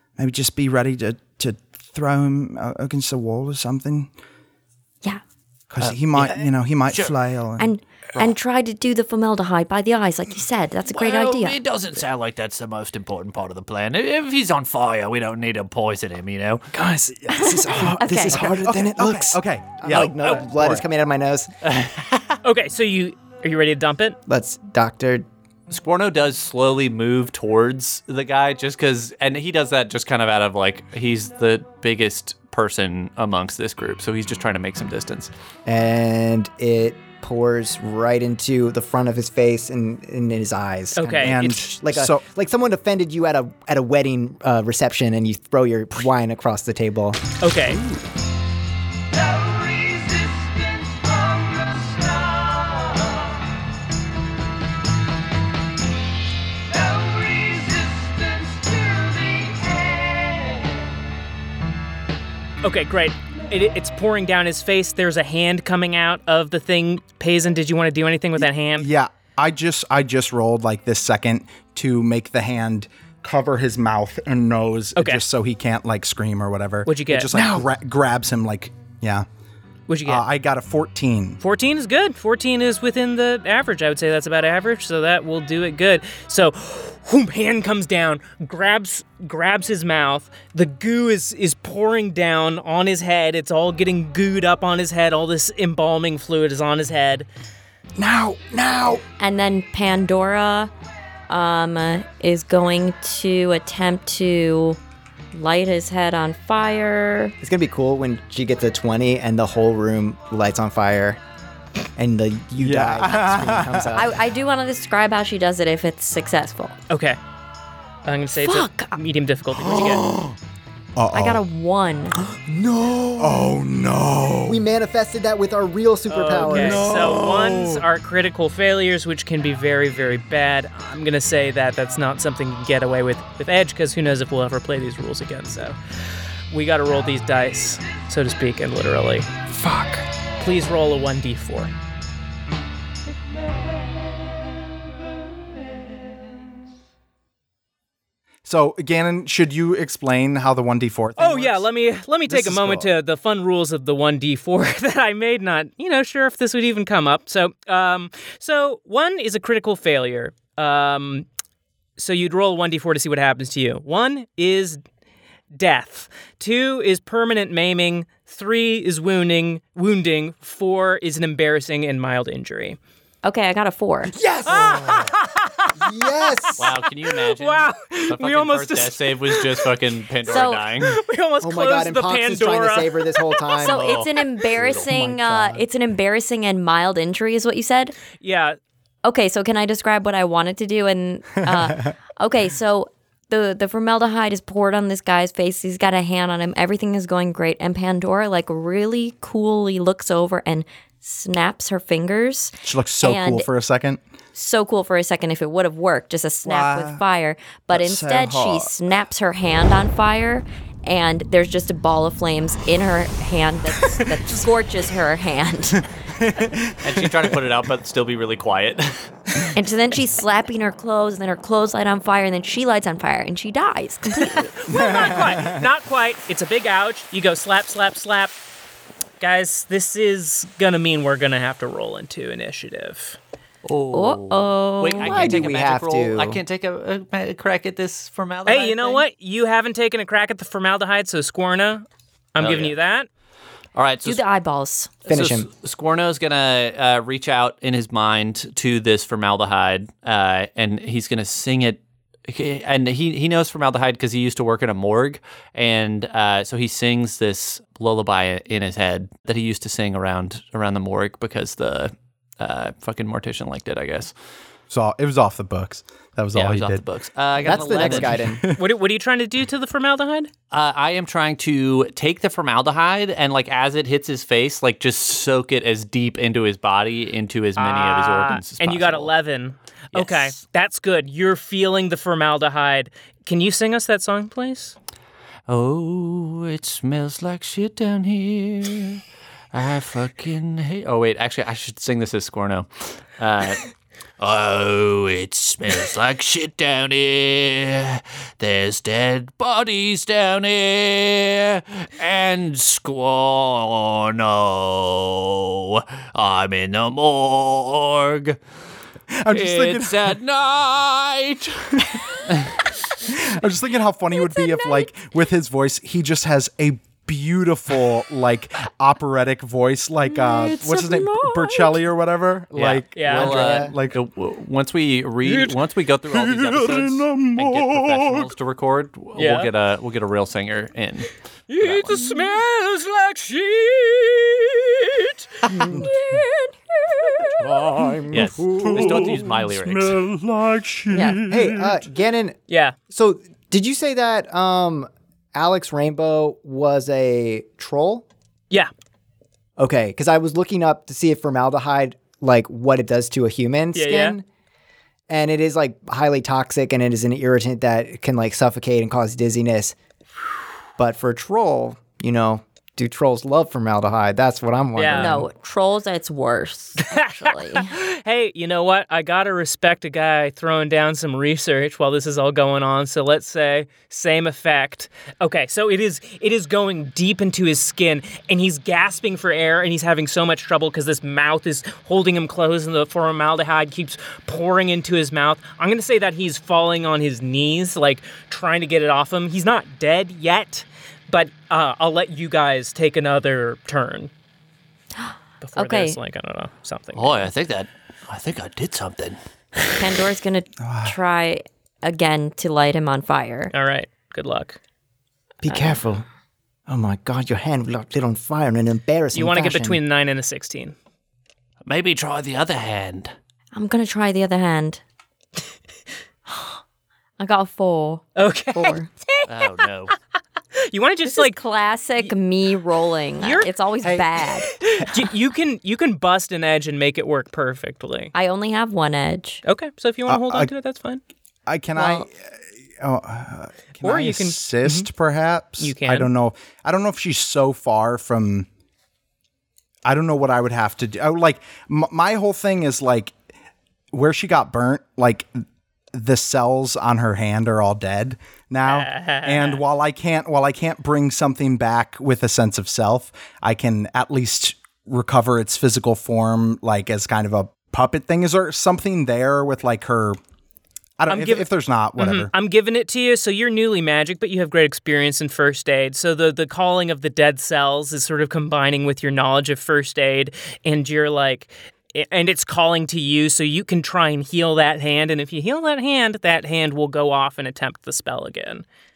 Maybe just be ready to to throw him uh, against the wall or something Yeah. Uh, because he might you know he might flail. And, And and try to do the formaldehyde by the eyes, like you said. That's a great idea. It doesn't sound like that's the most important part of the plan. If he's on fire, we don't need to poison him, you know? guys, this is hard. Okay. This is harder than it looks. Okay, I'm yeah. Oh, like, no, blood is coming out of my nose. Okay, so you are you ready to dump it? Let's, Doctor, Squorno does slowly move towards the guy just because, and he does that just kind of out of like, he's the biggest person amongst this group. So he's just trying to make some distance. and it pours right into the front of his face and, and in his eyes. Okay. And it's- Like a, so, like someone offended you at a at a wedding uh, reception and you throw your wine across the table. Okay. Okay, great. It, it's pouring down his face. There's a hand coming out of the thing. Paisan, did you want to do anything with that hand? yeah, I just I just rolled like this second to make the hand cover his mouth and nose Okay. just so he can't like scream or whatever. What'd you get? It just like gra- grabs him like yeah. What'd you get? Uh, I got a 14. 14 is good. 14 is within the average. I would say that's about average, so that will do it good. So, whoom, hand comes down, grabs grabs his mouth. The goo is is pouring down on his head. It's all getting gooed up on his head. All this embalming fluid is on his head. Now, now. And then Pandora um, is going to attempt to light his head on fire. It's gonna be cool when she gets a twenty and the whole room lights on fire, and the you Yeah. die screen comes out. I, I do want to describe how she does it if it's successful. Okay. I'm going to say it's a Fuck. medium difficulty. What'd you get? I got a one. Oh no. we manifested that with our real superpowers. Okay, so ones are critical failures, which can be very, very bad. I'm gonna say that that's not something you can get away with with Edge, because who knows if we'll ever play these rules again. So we gotta roll these dice, so to speak, and literally. Fuck. Please roll a 1d4. So, Gannon, should you explain how the 1d4 thing Oh yeah, works? let me let me take a is moment cool. to the fun rules of the 1d4 that I made not, you know, sure if this would even come up. So, um so one is a critical failure. Um so you'd roll 1d4 to see what happens to you. 1 is death. 2 is permanent maiming, 3 is wounding, wounding, 4 is an embarrassing and mild injury. Okay, I got a four. yes. Wow, can you imagine? Wow, The we fucking almost first just- death save was just fucking Pandora So- dying. We almost Oh my closed god! And the Pox is trying Pandora. to save her this whole time. So it's an embarrassing. uh, it's an embarrassing and mild injury, is what you said. yeah. Okay, so can I describe what I wanted to do? And uh, okay, so the the formaldehyde is poured on this guy's face. He's got a hand on him. Everything is going great, and Pandora like really coolly looks over and snaps her fingers. She looks so cool and- for a second. So cool for a second if it would have worked, just a snap with fire. But so instead, she hot. snaps her hand on fire. And there's just a ball of flames in her hand that's, that scorches her hand. And she tried to put it out, but still be really quiet. And so then she's slapping her clothes, and then her clothes light on fire, and then she lights on fire, and she dies completely. not quite. Not quite. It's a big ouch. You go slap, slap, slap. Guys, this is gonna mean we're gonna have to roll into initiative. Uh oh. Wait, I Why can't do take a we magic have roll. to? I can't take a, a, a crack at this formaldehyde. Hey, you know thing? what? You haven't taken a crack at the formaldehyde, so Squirna, I'm Hell giving yeah. you that. All right, so Do the eyeballs. Finish so him. S- Squorno's gonna uh, reach out in his mind to this formaldehyde, uh, and he's gonna sing it. And he he knows formaldehyde because he used to work in a morgue, and uh, so he sings this lullaby in his head that he used to sing around around the morgue because the uh, fucking mortician liked it, I guess. So it was off the books. That was Yeah, all it he was off did. the books. Uh, I got Oh, That's an the next 11. guy. Then What, are- what are you trying to do to the formaldehyde? Uh, I am trying to take the formaldehyde and, like, as it hits his face, like, just soak it as deep into his body, into as many of his Ah, organs. As and you got possible. 11. Okay, Yes. that's good. You're feeling the formaldehyde. Can you sing us that song, please? Oh, it smells like shit down here. I fucking hate. Oh wait, actually, I should sing this as Scorno. Uh, oh, it smells like shit down here. There's dead bodies down here, and Scorno. I'm in the morgue. I'm just thinking It's at night. I'm just thinking how funny it would be if like with his voice he just has a beautiful, like operatic voice, like uh, It's what's a his name, night. Burcelli or whatever. Yeah. Like, Yeah. Well, uh, like- uh, w- once we read, once we go through all these episodes and get professionals to record, w- Yeah. we'll get a we'll get a real singer in. It smells like shit. Yes, we still have to use my lyrics. Yeah. Hey, uh, Gannon. yeah. So, did you say that um, Alex Rainbow was a troll? Yeah. Okay, because I was looking up to see if formaldehyde, like what it does to a human Yeah, yeah. skin. And it is like highly toxic and it is an irritant that can like suffocate and cause dizziness. But for troll, you know, do trolls love formaldehyde? That's what I'm wondering. Yeah. No, trolls, it's worse, actually. Hey, you know what? I gotta respect a guy throwing down some research while this is all going on. So let's say same effect. Okay, so it is it is going deep into his skin, and he's gasping for air, and he's having so much trouble because this mouth is holding him closed, and the formaldehyde keeps pouring into his mouth. I'm gonna say that he's falling on his knees, like trying to get it off him. He's not dead yet, but uh, I'll let you guys take another turn. Before Okay. there's like I don't know something. Boy, I think that I think I did something. Pandora's going Ah. to try again to light him on fire. All right. Good luck. Be careful. Oh my god, your hand lit on fire in an embarrassing You want to get fashion. between a 9 and a 16. Maybe try the other hand. I'm going to try the other hand. I got a four. Okay. Four. Oh no. You want to just It's like like classic me rolling. You're- It's always bad. you, you can you can bust an edge and make it work perfectly. I only have one edge. Okay. So if you want to hold on I- to it, that's fine. I can Well- I. uh, Oh, uh, can Or I you can- mm-hmm. assist, perhaps. You I can. don't know. I don't know if she's so far from. I don't know what I would have to do. I would, like m- my whole thing is like where she got burnt. Like the cells on her hand are all dead now, and while I can't while I can't bring something back with a sense of self, I can at least recover its physical form, like as kind of a puppet thing. Is there something there with like her? I don't. I'm Mm-hmm. If, giv- if there's not, whatever. I'm giving it to you. So you're newly magic, but you have great experience in first aid. So the the calling of the dead cells is sort of combining with your knowledge of first aid, and you're like. And it's calling to you, so you can try and heal that hand. And if you heal that hand, that hand will go off and attempt the spell again.